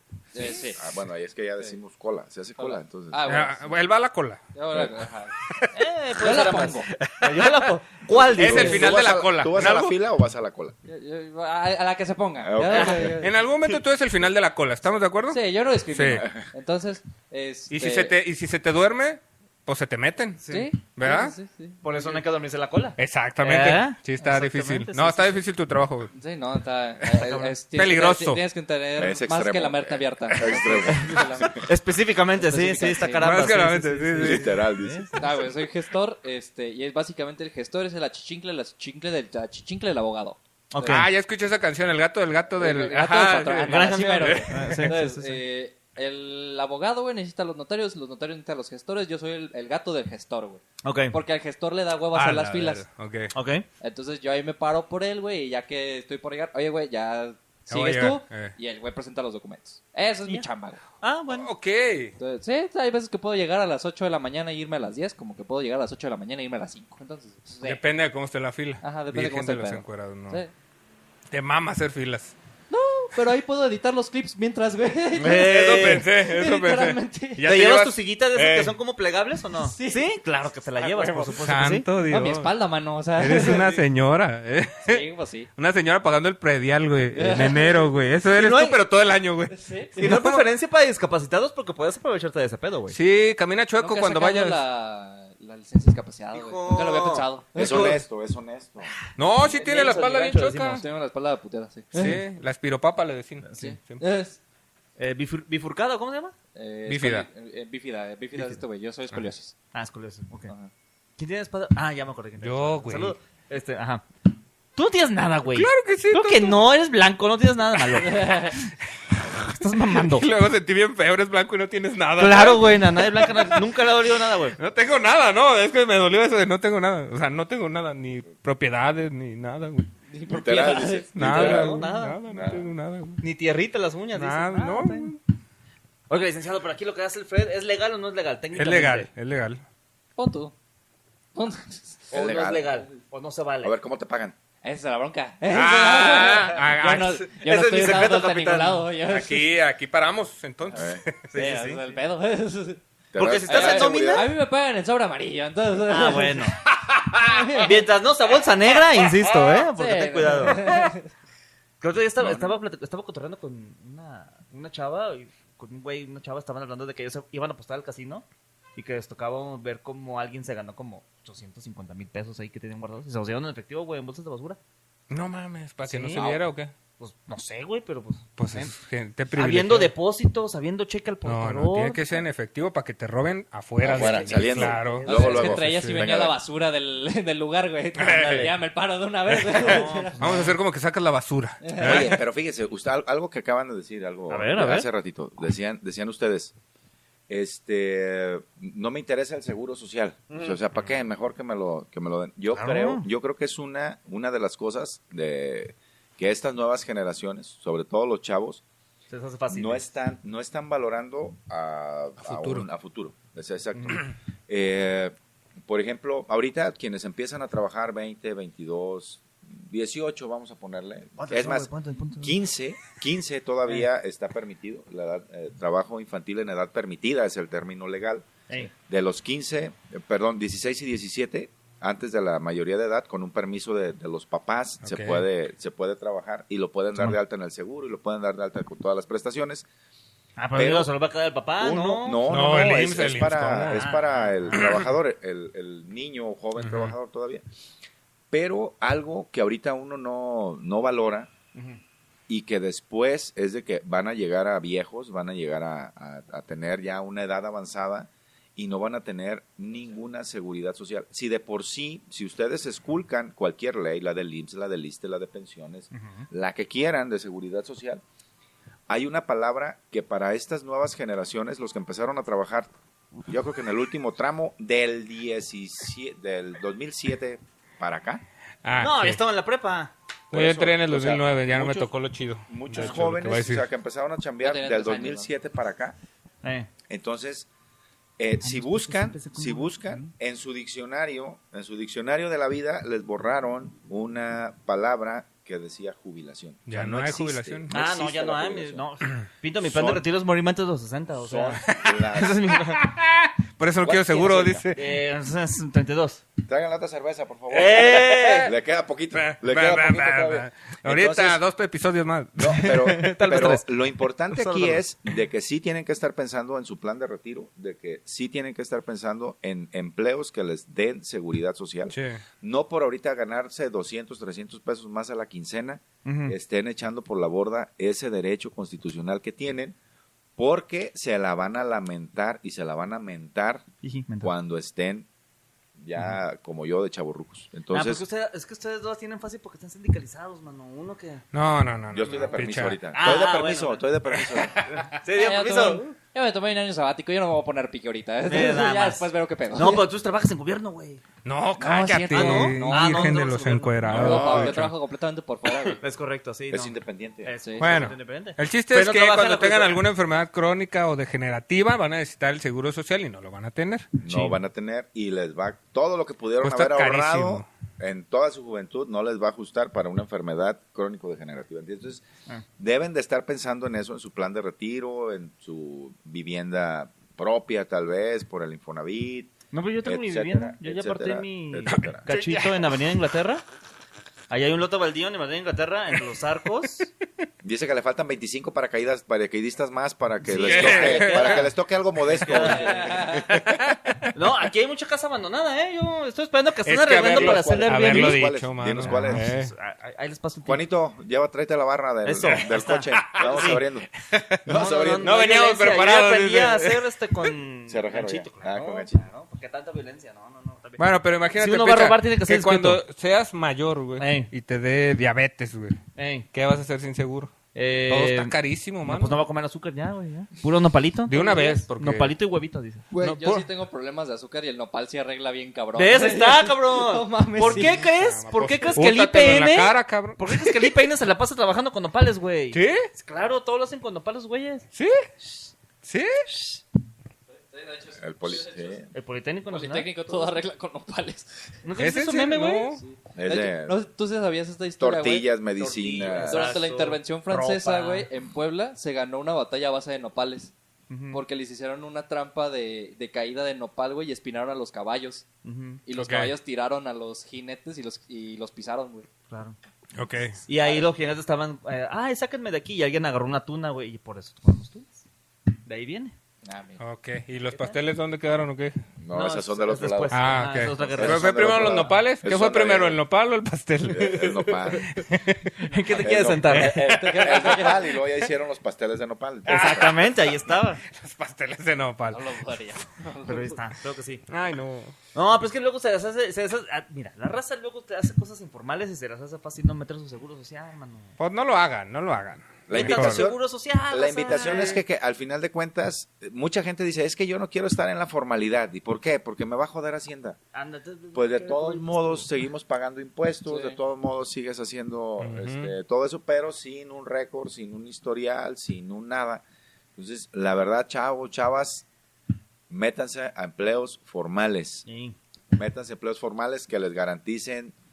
Eh, sí. Ah, bueno, ahí es que ya decimos cola, se hace cola, entonces. Ah, bueno. Ah, él va a la cola. Ahora, ajá. Eh, Yo pues, la pongo. yo la po- ¿Cuál Es dices? el final ¿Tú vas de la a- cola. ¿Tú vas a la ¿Nalgo? fila o vas a la cola? Yo- yo- A, a la que se ponga. Ah, ok. Ya, ya, ya. En algún momento tú eres el final de la cola, ¿estamos de acuerdo? Sí, yo no discrimino. Entonces, este... Y si, se te, y si se te duerme, pues se te meten. Sí. ¿Verdverdad? Sí, sí, sí. Por eso no hay que dormirse en la cola. Exactamente. ¿Eh? Sí, está Exactamente, difícil. sí, No, sí, está difícil tu trabajo, güey. Sí, no, está... eh, es- tienes que- Peligroso. Tienes que tener Es más extremo, que la merta eh, abierta. extremo. Específicamente, sí, sí, está Sí. caramba. Más sí, que la sí, mente, sí, sí, ¿Eh? sí. Literal, dice. Ah, güey, soy gestor, este, y es básicamente el gestor es el achichincle, el achichincle del, achichincle del abogado. Ok. Ah, ya escuché esa canción, el gato, el gato del... El gato Ajá, del patrón. sí. Granja Así Mero. mero, güey. Ah, sí, sí, Entonces, sí, sí. eh, el abogado, güey, necesita a los notarios, los notarios necesitan a los gestores, yo soy el, el gato del gestor, güey. Ok. Porque al gestor le da hueva Ah, hacer las la filas. verga, ok. Ok. Entonces yo ahí me paro por él, güey, y ya que estoy por llegar, oye, güey, ya voy a sigues tú, llegar, eh. y el güey presenta los documentos. Esa es mi Ya. chamba, güey. Ah, bueno. Ok. Entonces, sí, hay veces que puedo llegar a las 8 de la mañana e irme a las 10, como que puedo llegar a las 8 de la mañana e irme a las 5. Entonces, sí. Depende de cómo esté la fila. Ajá, depende de Virgen cómo esté el los pedo. encuerados, no. Sí. Te mama hacer filas. Pero ahí puedo editar los clips mientras, güey. Eso pensé, eso Literalmente. pensé. Ya ¿Te, llevas, llevas- tu sillita de esas que Eh. son como plegables o no? Sí. claro que te la llevas, por supuesto que sí. Santo No, Dios. mi espalda, mano, o sea. Eres una señora, eh. Sí, pues sí. Una señora pagando el predial, güey, en enero, güey. Eso eres no hay- Pues, tú, pero todo el año, güey. Sí. Y no hay preferencia para discapacitados porque puedes aprovecharte de ese pedo, güey. Sí, camina chueco pues. Nunca he cuando sacado vayas. La, la licencia de discapacidad, güey. Hijo. Nunca lo había pensado. Es honesto, es honesto. No, sí tiene la espalda bien gancho, chueca. Tengo la espalda de puteada, sí. Sí, la espiropapa le decían. Ah, Sí. Sí. Es, Eh, bifur- ¿Bifurcado? ¿Cómo se llama? eh, Bífida. escoli- eh, eh, bífida, eh, bífida es este güey. Yo soy escoliosis. Ah, es curioso. Ok. Ajá. ¿Quién tiene espada? Ah, ya me acordé. quién tiene Yo, espada. güey. Saludo. Este, ajá. Tú no tienes nada, güey. Claro que sí, Creo tú- que no, eres blanco, no tienes nada malo. Estás mamando. Y luego sentí bien feo, eres blanco y no tienes nada. Claro, güey, a nadie blanca no- nunca le ha dolido nada, güey. No tengo nada, no. Es que me dolió eso de no tengo nada. O sea, no tengo nada, ni propiedades, ni nada, güey. Ni Literal, propiedades. dice. Nada, Literal. güey, nada. nada, no tengo nada, güey. Ni tierrita las uñas, dices. Nada, Ah, no. está bien. Oiga, licenciado, por aquí lo que hace el Fred, ¿es legal o no es legal? Es Técnicamente. legal, es legal. Pon tú. Pon tú. O Es no es legal. legal. O no se vale. A ver, ¿cómo te pagan? Esa es la bronca. Ah, ah, yo no, yo ese ese- no es estoy mi secreto, dándote a capitán. ningún lado. Yo, Aquí, aquí paramos, A entonces. ver. Ah, Sí, ese es el pedo. ¿Te Porque das- si te estás dan en seguridad? nómina- A mí me pagan en sobre amarillo, entonces. Ah, bueno. Mientras no sea bolsa negra, insisto, ¿eh? Porque Sí, ten no. cuidado. Que otro día estaba, estaba, plati- estaba cotorreando con una, una chava, y con un güey y una chava, estaban hablando de que ellos se- iban a apostar al casino y que les tocaba ver cómo alguien se ganó como 850 mil pesos ahí que tenían guardados y se los dieron en efectivo, güey, en bolsas de basura. No mames, para que no Sí. se viera o qué. Pues no sé, güey, pero pues. Pues ¿eh? es gente habiendo privilegiada. depósitos, habiendo cheque al No, portador. no, tiene que ser en efectivo para que te roben afuera. Afuera, güey. saliendo. Claro. Luego, es que luego. entre ellas y Sí, venía venga, la dale. basura del, del lugar, güey. Ándale. ya me paro de una vez. Vamos a hacer como que sacas la basura. ¿Eh? Oye, pero fíjese, usted- al- algo que acaban de decir, algo A ver, a ver. hace ratito, decían, decían ustedes, este, no me interesa el seguro social, o sea, ¿para qué? Mejor que me lo, que me lo den. Yo Claro. creo, yo creo que es una, una de las cosas de que estas nuevas generaciones, sobre todo los chavos, Se les hace fácil. no están, no están valorando a, a futuro. un- a futuro. Es- Exacto. Eh, por ejemplo, ahorita quienes empiezan a trabajar 20, 22, 18, vamos a ponerle. ¿Cuánto Es son, Eh. más, güey? ¿Cuánto? ¿Cuánto? 15, 15 todavía está permitido. La edad, eh, trabajo infantil en edad permitida es el término legal. Ey. De los 15, eh, perdón, 16 y 17, antes de la mayoría de edad, con un permiso de, de los papás, Ok. se, puede, se puede trabajar y lo pueden dar de alta en el seguro y lo pueden dar de alta con todas las prestaciones. Ah, pero, Pero- luego se lo va a quedar el papá, Uno- ¿no? No, no, No, el no, IMSS, es, es el IMSS, para, no. es para el trabajador, el, el niño o joven Ajá. trabajador todavía. Pero algo que ahorita uno no, no valora y que después es de que van a llegar a viejos, van a llegar a, a- a tener ya una edad avanzada y no van a tener ninguna seguridad social. Si de por sí, si ustedes esculcan cualquier ley, la del IMSS, la del ISTE, la de pensiones, la que quieran de seguridad social, hay una palabra que para estas nuevas generaciones, los que empezaron a trabajar, yo creo que en el último tramo del 17, del 2007 para acá, Ah, No, sí. ya estaba en la prepa. No, Por yo eso, entré en el o sea, 2009, ya no me muchos- tocó lo chido. muchos De hecho, lo que te voy a jóvenes, o decir. sea, que empezaron a chambear No tenía del tres años, ¿no? 2007 para acá, Eh. entonces, eh, si buscan, si buscan, en su diccionario, en su diccionario de la vida, les borraron una palabra que decía jubilación. O Ya sea, no hay existe, jubilación. Ah, no, existe ya no la hay. mi- jubilación. No. Pinto, mi plan de Son- retiro es morirme antes de los 60, o sea. Son las- Ese es mi plan. Por eso no ¿Cuál quiero seguro, tienes dice. Eh, o sea, es 32. Traigan la otra cerveza, por favor. ¡Eh! Le queda poquito. Bah, Le bah, queda bah, poquito bah, todavía. bah. Ahorita Entonces, dos episodios más. no, pero, Tal vez pero tres. lo importante Solo aquí tal es de que sí tienen que estar pensando en su plan de retiro, de que sí tienen que estar pensando en empleos que les den seguridad social. Sí. No por ahorita ganarse 200, 300 pesos más a la quincena, Ujú. estén echando por la borda ese derecho constitucional que tienen, porque se la van a lamentar y se la van a mentar Iji, mental. cuando estén ya como yo de chavorrucos. ah, pues Entonces, que usted- es que ustedes dos tienen fácil porque están sindicalizados, mano. Uno que. No, no, no. no, yo estoy de no, permiso picha. ahorita. Ah, estoy de bueno, permiso, bueno. estoy de permiso. ¿Se Ah, ya, tomé- ya me tomé un año sabático, yo no me voy a poner pique ahorita. ¿eh? Ve Eh, nada Este ya más. después veo qué pedo. No, pues, pero tú trabajas en gobierno, güey. No, cállate. cierto, no. virgen No, no, no, no, de no, los no. No, Ah, encuerados. Pablo, yo picha. trabajo completamente por fuera. güey. Es correcto, sí. es independiente. Sí. Bueno, independiente. el chiste Pero es no que trabaja en cuando la tengan cultura. alguna enfermedad crónica o degenerativa van a necesitar el seguro social y no lo van a tener. No van a tener y les va todo lo que pudieron Cuesta haber ahorrado carísimo. en toda su juventud no les va a ajustar para una enfermedad crónico degenerativa. Entonces, Ah. deben de estar pensando en eso en su plan de retiro, en su vivienda propia tal vez por el Infonavit. No, pero yo tengo mi etcétera, vivienda. Yo ya etcétera, partí mi etcétera. cachito en Avenida Inglaterra. Allá hay un lote baldío en Avenida Inglaterra, en los arcos. Dice que le faltan 25 paracaídas, paracaidistas más para que, Sí. les toque, para que les toque algo modesto. No, aquí hay mucha casa abandonada, ¿eh? Yo estoy esperando que estén Es que arreglando haberlo- para hacerle haberlo Airbnb. dicho, cuáles, dinos cuáles. eh. Ahí- Ahí les paso un tip. Juanito, lleva, tráete la barra del, Eso, ahí del está. coche. Vamos Sí. abriendo. Vamos abriendo. no. veníamos violencia. preparados, Yo ya aprendí dice. a hacer este con Cerrajero ganchito, ya. claro, Ah, con ganchito. claro, porque tanta violencia, no, no, no. está bien. Bueno, pero imagínate Si uno va a picha, robar, tiene que ser discreto. cuando seas mayor, güey, Ey. y te dé diabetes, güey, Ey, ¿qué vas a hacer sin seguro? eh, Todo está carísimo, no, mano. pues no va a comer azúcar ya, güey. ya. Puro nopalito. De una vez, porque- Nopalito y huevito, dice. Güey, No, yo por- sí tengo problemas de azúcar y el nopal sí arregla bien, cabrón. De eso está, cabrón. No mames, ¿Por sí. qué crees? Ah, ¿Por pues, qué crees que el úntatelo en la IPN? cara, cabrón. ¿Por qué crees que el IPN se la pasa trabajando con nopales, güey? Pues ¿Sí? Claro, todos lo hacen con nopales, güeyes. ¿Sí? ¿Sí? El poli- sí. El Politécnico Nacional. Politécnico todo arregla con nopales. ¿Nunca viste ¿Ese su sí? meme, güey? No. Es De de hecho, no, tú sí sabías esta historia, güey. tortillas, medicinas. Durante la Brazo, intervención francesa, ropa. güey, en Puebla se ganó una batalla a base de nopales. Porque les hicieron una trampa de, de caída de nopal, güey, y espinaron a los caballos. Ujú, Y los Ok. caballos tiraron a los jinetes y los, y los pisaron, güey. claro. Ok. Y ahí los jinetes estaban, eh, ay, sáquenme de aquí. Y alguien agarró una tuna, güey, y por eso comemos tunas. De ahí viene. Ah, mira. Ok. ¿y los pasteles dónde quedaron o qué? No, No, esas son es- de los es después. lados. Ah, Ah, ok. es otra guerra. ¿Pero Son de fue primero otro los lado. nopales? ¿Qué Esos fue son de- primero, el nopal o el pastel? El nopal. ¿En qué te El quieres Ah, Ah, no- sentar? El nopal, y luego ya hicieron los pasteles de nopal. Exactamente, ahí estaba. los pasteles de nopal. No lo haría. Pero ahí está, creo que sí. Ay, no. No, pero es que luego se las hace, se las hace- ah, mira, la raza luego te hace cosas informales y se las hace fácil no meter su seguro social, mano. Pues no lo hagan, no lo hagan. La Meta invitación- tu seguro social. La o sea. invitación es que, que al final de cuentas, eh, mucha gente dice, es que yo no quiero estar en la formalidad. ¿Y por qué? Porque me va a joder Hacienda. Ándate, Pues de que- todos modos seguimos pagando impuestos, Sí. de todos modos sigues haciendo Ujú. este, todo eso, pero sin un récord, sin un historial, sin un nada. Entonces, la verdad, chavos, chavas, métanse a empleos formales. Sí. métanse empleos formales que les garanticen